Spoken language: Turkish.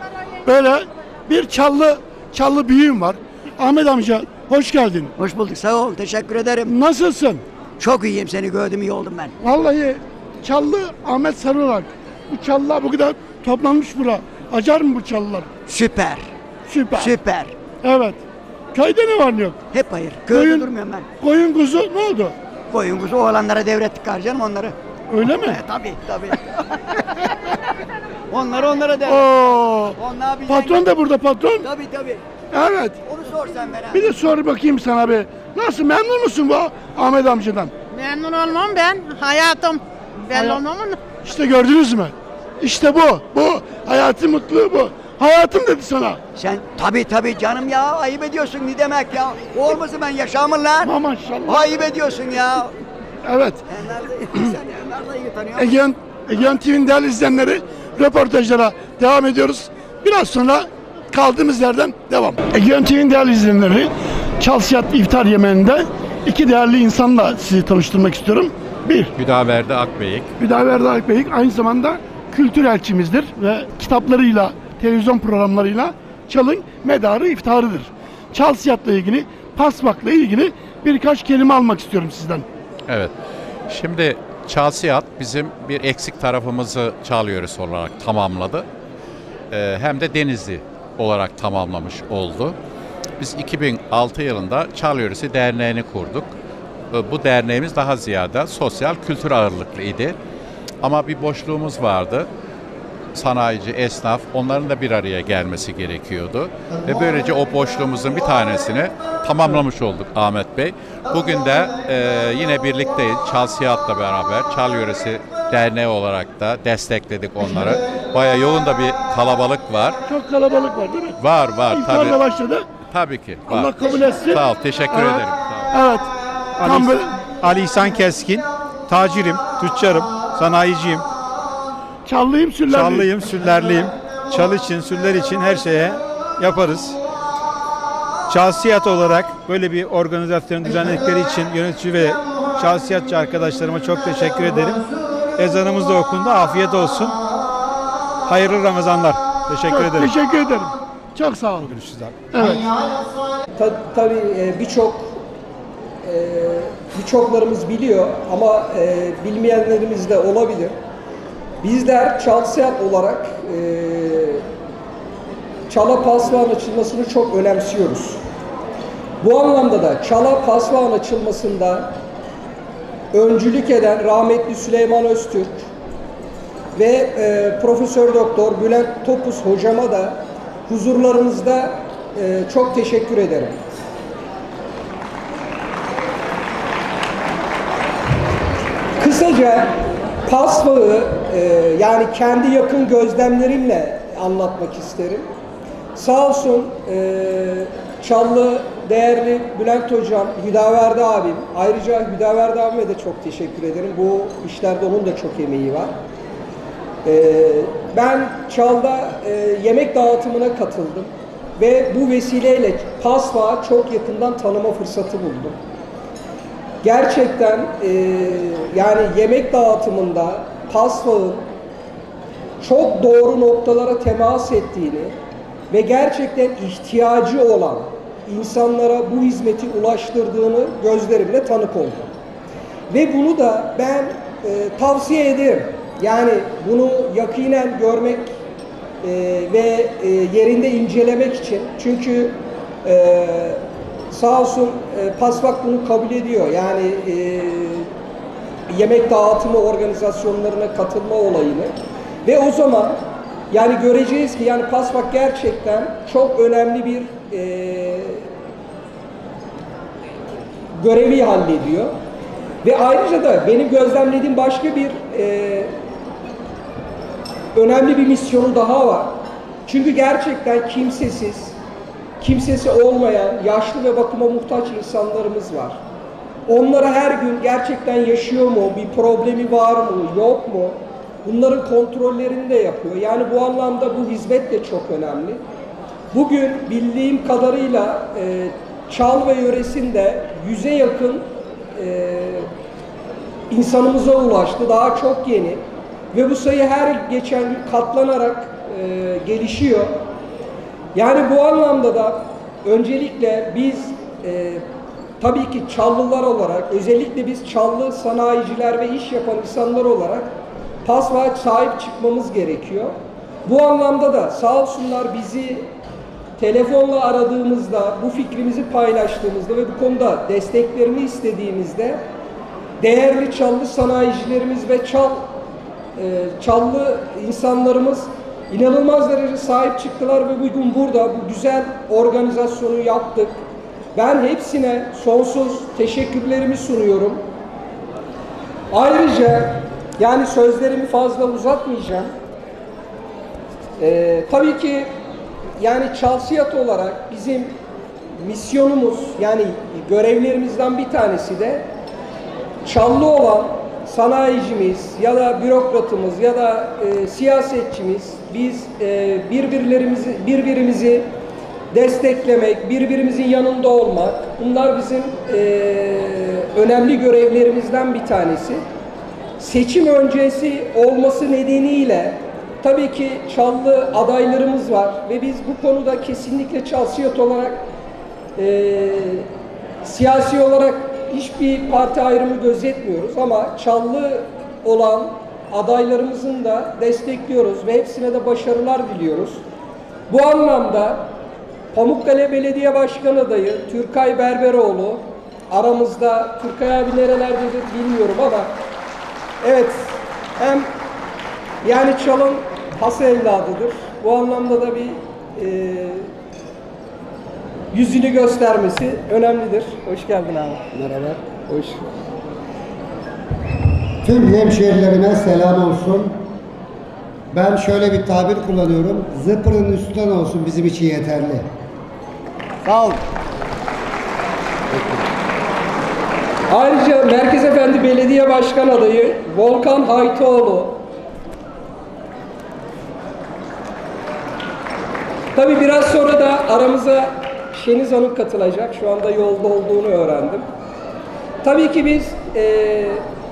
böyle bir Çallı, Çallı büyüğüm var. Ahmet amca hoş geldin. Hoş bulduk. Sağ ol. Teşekkür ederim. Nasılsın? Çok iyiyim. Seni gördüm. iyi oldum ben. Vallahi Çallı Ahmet Sarırak. Bu Çallılar bu kadar toplanmış bura. Acar mı bu Çallılar? Süper. Süper. Süper. Evet. Köyde ne var ne yok? Hep hayır. Köyde Koyun- durmuyorum ben. Koyun kuzu ne oldu? Koyun kuzu oğlanlara devrettik harcanım onları. Öyle mi? E, tabii tabii. onları onlara devret. Oo. Patron da burada patron. Tabii tabii. Evet. Onu sor sen bana. Bir de sor bakayım sana bir. Nasıl memnun musun bu Ahmet amcadan? Memnun olmam ben. Hayatım. Ben Hayat- olmam mı? İşte gördünüz mü? İşte bu. Bu. Hayatın mutluluğu bu. Hayatım dedi sana. Sen tabii tabii canım ya. Ayıp ediyorsun ne demek ya. Olmasa ben yaşamın lan. Ama maşallah. Ayıp ediyorsun ya. Evet. Egean, Egean TV'nin değerli izleyenleri röportajlara devam ediyoruz. Biraz sonra kaldığımız yerden devam. Egean TV'nin değerli izleyenleri Çalsiyat iftar yemeğinde iki değerli insanla sizi tanıştırmak istiyorum. Bir, Hüdaverdi Akbeyik. Hüdaver Dağık Beyik aynı zamanda kültür elçimizdir ve kitaplarıyla, televizyon programlarıyla Çal'ın medarı iftarıdır. Çalsiyat'la ilgili, Pasvak'la ilgili birkaç kelime almak istiyorum sizden. Evet. Şimdi Çalsiyat bizim bir eksik tarafımızı Çal yöresi olarak tamamladı. Ee, hem de Denizli olarak tamamlamış oldu. Biz 2006 yılında Çal Yöresi Derneği'ni kurduk. Ee, Bu derneğimiz daha ziyade sosyal kültür ağırlıklı idi. Ama bir boşluğumuz vardı. Sanayici, esnaf onların da bir araya gelmesi gerekiyordu. Ve böylece o boşluğumuzun bir tanesini tamamlamış olduk Ahmet Bey. Bugün de e, yine birlikteyiz Çalsiyat'la beraber Çal Yöresi Derneği olarak da destekledik onları. Baya yoğun da bir kalabalık var. Çok kalabalık var değil mi? Var var İftarla tabii. başladı. Tabii ki. Var. Allah kabul etsin. Sağ ol, teşekkür Evet. ederim. Sağ ol. Evet. Tam böyle Ali İhsan Keskin, tacirim, tüccarım, sanayiciyim, çallıyım süllerliyim. çallıyım, süllerliyim. Çal için, süller için her şeye yaparız. Şahsiyat olarak böyle bir organizasyon düzenledikleri için yönetici ve şahsiyatçı arkadaşlarıma çok teşekkür ederim. Ezanımız da okundu. Afiyet olsun. Hayırlı Ramazanlar. Teşekkür Çok ederim. Teşekkür ederim. Çok sağ olun. Görüşürüz abi. Evet. Ta- tabii e, birçok e, birçoklarımız biliyor ama e, bilmeyenlerimiz de olabilir. Bizler Çalsiyat olarak e, çala pasmağın açılmasını çok önemsiyoruz. Bu anlamda da çala pasmağın açılmasında öncülük eden rahmetli Süleyman Öztürk ve e, Profesör Doktor Bülent Topuz hocama da huzurlarınızda e, çok teşekkür ederim. Kısaca pasmağı e, yani kendi yakın gözlemlerimle anlatmak isterim. Sağ olsun e, Çallı değerli Bülent Hocam, Hüdaverdi abim. Ayrıca Hüdaverdi abime de çok teşekkür ederim. Bu işlerde onun da çok emeği var. Ee, ben Çal'da e, yemek dağıtımına katıldım ve bu vesileyle Pasva çok yakından tanıma fırsatı buldum. Gerçekten e, yani yemek dağıtımında Pasva'nın çok doğru noktalara temas ettiğini ve gerçekten ihtiyacı olan insanlara bu hizmeti ulaştırdığını gözlerimle tanık oldum. Ve bunu da ben e, tavsiye ederim. Yani bunu yakinen görmek e, ve e, yerinde incelemek için. Çünkü e, sağ olsun e, Pasvak bunu kabul ediyor. Yani e, yemek dağıtımı organizasyonlarına katılma olayını. Ve o zaman yani göreceğiz ki yani Pasvak gerçekten çok önemli bir e, görevi hallediyor. Ve ayrıca da benim gözlemlediğim başka bir e, önemli bir misyonu daha var. Çünkü gerçekten kimsesiz, kimsesi olmayan, yaşlı ve bakıma muhtaç insanlarımız var. Onlara her gün gerçekten yaşıyor mu, bir problemi var mı, yok mu? Bunların kontrollerini de yapıyor. Yani bu anlamda bu hizmet de çok önemli. Bugün bildiğim kadarıyla e, Çal ve yöresinde yüze yakın e, insanımıza ulaştı. Daha çok yeni. Ve bu sayı her geçen gün katlanarak e, gelişiyor. Yani bu anlamda da öncelikle biz e, tabii ki Çallılar olarak, özellikle biz Çallı sanayiciler ve iş yapan insanlar olarak PASVA'ya sahip çıkmamız gerekiyor. Bu anlamda da sağ olsunlar bizi telefonla aradığımızda, bu fikrimizi paylaştığımızda ve bu konuda desteklerini istediğimizde değerli Çallı sanayicilerimiz ve Çal e, Çallı insanlarımız inanılmaz derece sahip çıktılar ve bugün burada bu güzel organizasyonu yaptık. Ben hepsine sonsuz teşekkürlerimi sunuyorum. Ayrıca yani sözlerimi fazla uzatmayacağım. Ee, tabii ki yani Çalsiyat olarak bizim misyonumuz yani görevlerimizden bir tanesi de Çallı olan sanayicimiz ya da bürokratımız ya da e, siyasetçimiz biz e, birbirlerimizi birbirimizi desteklemek, birbirimizin yanında olmak bunlar bizim e, önemli görevlerimizden bir tanesi. Seçim öncesi olması nedeniyle tabii ki Çallı adaylarımız var ve biz bu konuda kesinlikle Çalsiyat olarak e, siyasi olarak hiçbir parti ayrımı gözetmiyoruz ama Çallı olan adaylarımızın da destekliyoruz ve hepsine de başarılar diliyoruz. Bu anlamda Pamukkale Belediye Başkanı adayı Türkay Berberoğlu aramızda Türkay abi nerelerdedir bilmiyorum ama evet hem yani Çal'ın has evladıdır. Bu anlamda da bir e, yüzünü göstermesi önemlidir. Hoş geldin abi. Merhaba. Hoş. Tüm hemşehrilerime selam olsun. Ben şöyle bir tabir kullanıyorum. Zıpırın üstünden olsun bizim için yeterli. Sağ ol. Ayrıca Merkez Efendi Belediye Başkan adayı Volkan Haytoğlu. Tabi biraz sonra da aramıza Şeniz Hanım katılacak. Şu anda yolda olduğunu öğrendim. Tabii ki biz eee,